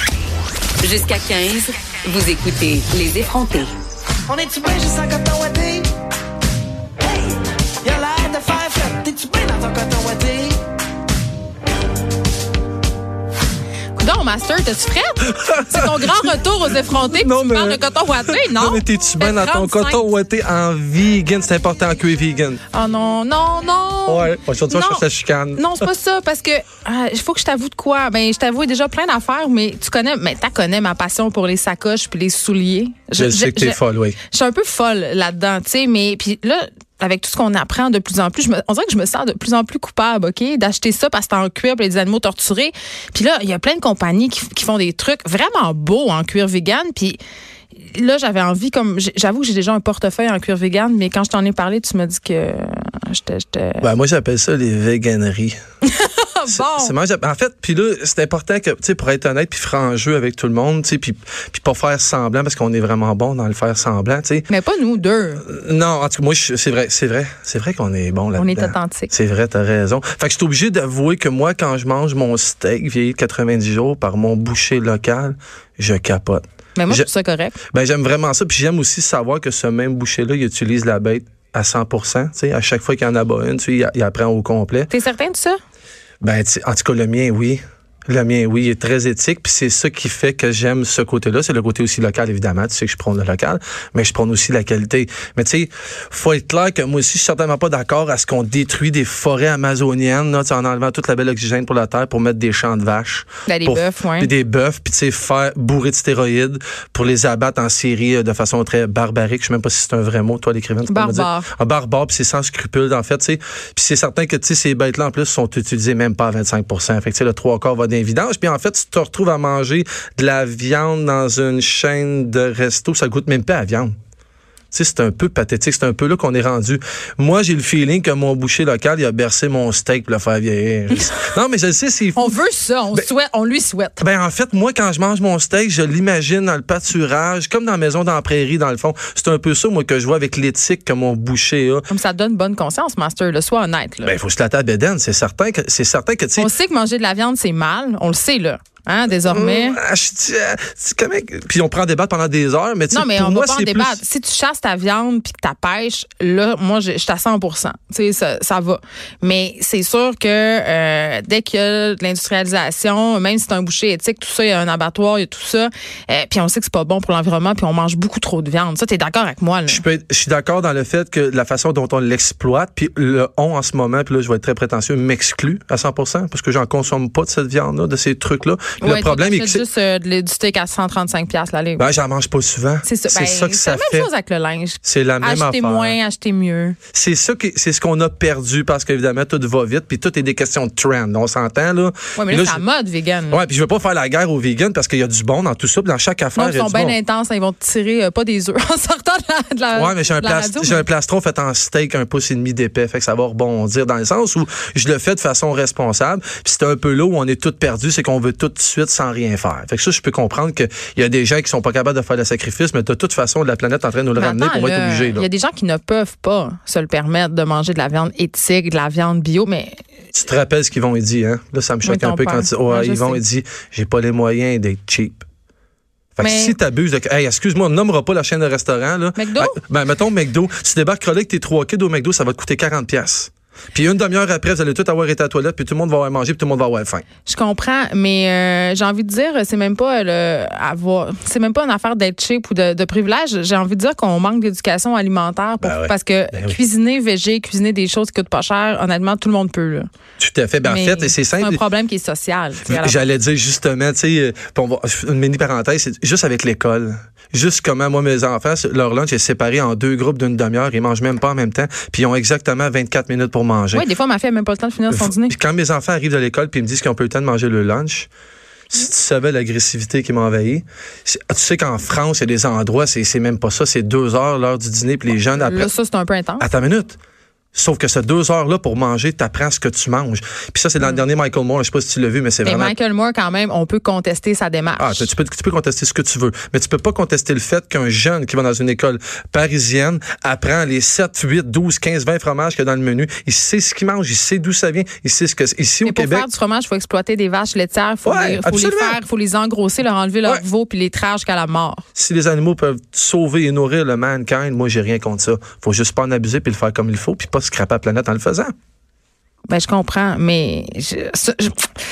Jusqu'à 15, vous écoutez Les effrontés. On est-tu bien juste en coton? Hey! Y'a l'air de faire fête. T'es-tu bien dans ton coton Donc, Master, t'es-tu prête? C'est ton grand retour aux effrontés. Non, tu mais- parles de coton ouaté, non? Non, mais t'es-tu bien dans ton 35. coton ouaté en vegan? C'est important que tu es vegan. Oh non, non, non. Ouais, aujourd'hui, je Non. cherche la chicane. Non, c'est pas ça, parce que euh, il faut que je t'avoue de quoi? Ben, je t'avoue déjà plein d'affaires, mais tu connais, mais t'as connais ma passion pour les sacoches puis les souliers. Je, sais que t'es je- folle, oui. Je suis un peu folle là-dedans, tu sais, mais puis là, avec tout ce qu'on apprend de plus en plus, je me- on dirait que je me sens de plus en plus coupable, OK, d'acheter ça parce que c'est en cuir pour les animaux torturés. Puis là, il y a plein de compagnies qui, qui font des trucs vraiment beaux en cuir vegan, puis là, j'avais envie, comme j'avoue que j'ai déjà un portefeuille en cuir vegan, mais quand je t'en ai parlé, tu m'as dit que j'étais. j'étais- Ben, moi, j'appelle ça les véganeries. C'est- bon! c'est moi, j'app- en fait, puis là, c'est important que, tu sais, pour être honnête, puis franc jeu avec tout le monde, tu sais, puis puis pas faire semblant, parce qu'on est vraiment bon dans le faire semblant, tu sais. Mais pas nous deux. Non, en tout cas, moi, c'est vrai, c'est vrai, c'est vrai qu'on est bon là-dedans. On est authentique. C'est vrai, t'as raison. Fait que je suis obligé d'avouer que moi, quand je mange mon steak vieilli de 90 jours par mon boucher local, je capote. Mais moi, je Je- trouve ça correct. Ben, j'aime vraiment ça. Puis j'aime aussi savoir que ce même boucher-là, il utilise la bête à 100% tu sais, à chaque fois qu'il en abat une, tu sais, il, il apprend au complet. T'es certain de ça? Ben, en tout cas, le mien, oui. Le mien, oui, il est très éthique, puis c'est ça qui fait que j'aime ce côté-là. C'est le côté aussi local, évidemment. Tu sais que je prône le local, mais je prône aussi la qualité. Mais tu sais, faut être clair que moi aussi, je suis certainement pas d'accord à ce qu'on détruit des forêts amazoniennes, là, tu sais, en enlevant toute la belle oxygène pour la terre pour mettre des champs de vaches. Ben, des Pour- bœufs, ouais. Puis des bœufs, puis tu sais, faire bourrer de stéroïdes pour les abattre en série euh, de façon très barbarique. Je sais même pas si c'est un vrai mot, toi, l'écrivain. tu peux me dire. Barbare. Un barbare, puis c'est sans scrupule, en fait, tu sais. Puis c'est certain que, tu sais, ces bêtes-là, en plus, sont utilisées même pas à 25% Fait que, tu sais, le trois quarts va d'évidence. Puis en fait, tu te retrouves à manger de la viande dans une chaîne de resto, ça goûte même pas à la viande. C'est un peu pathétique. C'est un peu là qu'on est rendu. Moi, j'ai le feeling que mon boucher local, il a bercé mon steak pour le faire vieillir. non, mais je le sais, c'est fou. On veut ça, on, souhaite, on lui souhaite. Ben en fait, moi, quand je mange mon steak, je l'imagine dans le pâturage, comme dans la maison dans la prairie, dans le fond. C'est un peu ça, moi, que je vois avec l'éthique que mon boucher a. Comme ça donne bonne conscience, Master. Là, sois honnête. Là. Ben, il faut se la table. C'est certain que, c'est certain que, tu sais. on sait que manger de la viande, c'est mal. On le sait, là. Hein, désormais? Ah, je comment que- Puis on prend des pendant des heures, mais tu sais, Non, mais pour on moi, va pas en débattre. plus- Si tu chasses ta viande puis que ta pêche, là, moi, je suis à 100 Tu sais, ça, ça va. Mais c'est sûr que euh, dès qu'il y a de l'industrialisation, même si c'est un boucher éthique, tout ça, il y a un abattoir, il y a tout ça. euh, puis on sait que c'est pas bon pour l'environnement, puis on mange beaucoup trop de viande. Ça, t'es d'accord avec moi, là? Je, peux être- je suis d'accord dans le fait que la façon dont on l'exploite, puis le on en ce moment, puis là, je vais être très prétentieux, m'exclut à 100% parce que j'en consomme pas de cette viande-là, de ces trucs-là. Ouais, le problème est que c'est c'est- juste euh, du steak à 135 pièces la livre. ben, j'en mange pas souvent. c'est ça. Ben, ça que c'est ça la même fait. chose avec le linge. C'est la même Acheter affaire. moins, acheter mieux. C'est ça qui, c'est ce qu'on a perdu parce qu'évidemment tout va vite puis tout est des questions de trend. On s'entend là. Ouais, mais Puis là, là, c'est la mode vegan. Ouais, puis je veux pas faire la guerre aux vegans parce qu'il y a du bon dans tout ça, dans chaque affaire Non, il ils sont bien bon. intenses. hein, Ils vont te tirer euh, pas des œufs en sortant de la, de la Ouais, mais j'ai un, mais- plastron fait en steak un pouce et demi d'épais, fait que ça va rebondir dans le sens où je le fais de façon responsable. Puis c'est un peu là où on est tous perdus, c'est qu'on veut tout de suite sans rien faire. Fait que ça, je peux comprendre qu'il y a des gens qui sont pas capables de faire le sacrifice, mais de toute façon, la planète est en train de nous le Mais ramener, attends, va être là, obligé. Il y a des gens qui ne peuvent pas se le permettre de manger de la viande éthique, de la viande bio, mais Tu te rappelles ce qu'ils vont et dit, hein? Là, ça me choque Oui, un peu père. quand ils, ouais, sais. et dit, j'ai pas les moyens d'être cheap. Fait que Mais- si t'abuses de. Hey, excuse-moi, on nommera pas la chaîne de restaurant, là. McDo? Ah, Ben, mettons McDo. Tu débarques avec tes trois kids au McDo, ça va te coûter 40$. Puis une demi-heure après, vous allez tout avoir été à la toilette, puis tout le monde va avoir mangé, puis tout le monde va avoir faim. je comprends. Mais euh, j'ai envie de dire, c'est même pas le avoir, c'est même pas une affaire d'être cheap ou de, de privilège. J'ai envie de dire qu'on manque d'éducation alimentaire pour- Ben ouais. parce que Ben oui. cuisiner végé, cuisiner des choses qui coûtent pas cher, honnêtement, tout le monde peut. Là. Tout à fait. Ben, en fait, c'est simple. un problème qui est social. J'allais dire justement, tu sais, euh, une mini parenthèse, c'est juste avec l'école. Juste comment moi, mes enfants, leur lunch est séparé en deux groupes d'une demi-heure. Ils mangent même pas en même temps, puis ils ont exactement 24 minutes pour manger. Oui, des fois, ma fille n'a même pas le temps de finir son dîner. Puis quand mes enfants arrivent de l'école puis ils me disent qu'ils ont pas eu le temps de manger le lunch, si tu savais l'agressivité qui m'envahit, c'est- tu sais qu'en France, il y a des endroits, c'est même pas ça, c'est deux heures l'heure du dîner, puis les jeunes après. Là, ça, c'est un peu intense. Attends une minute. Sauf que ces deux heures-là pour manger, tu apprends ce que tu manges. Puis ça, c'est dans le dernier Michael Moore. Je sais pas si tu l'as vu, mais c'est Mm. Mais vraiment. Michael Moore, quand même, on peut contester sa démarche. Ah, tu peux, tu peux contester ce que tu veux, mais tu peux pas contester le fait qu'un jeune qui va dans une école parisienne apprend les 7, 8, 12, 15, 20 fromages qu'il y a dans le menu. Il sait ce qu'il mange, il sait d'où ça vient, il sait ce que Ici, Mais au pour Québec, faire du fromage, il faut exploiter des vaches laitières, il faut, Ouais, les, faut les faire, faut les engrosser, leur enlever leur Ouais. veau puis les traire jusqu'à la mort. si les animaux peuvent sauver et nourrir le mankind, moi, j'ai rien contre ça. Faut juste pas en abuser puis le faire comme il faut puis pas scraper la planète en le faisant. Ben, je comprends, mais je,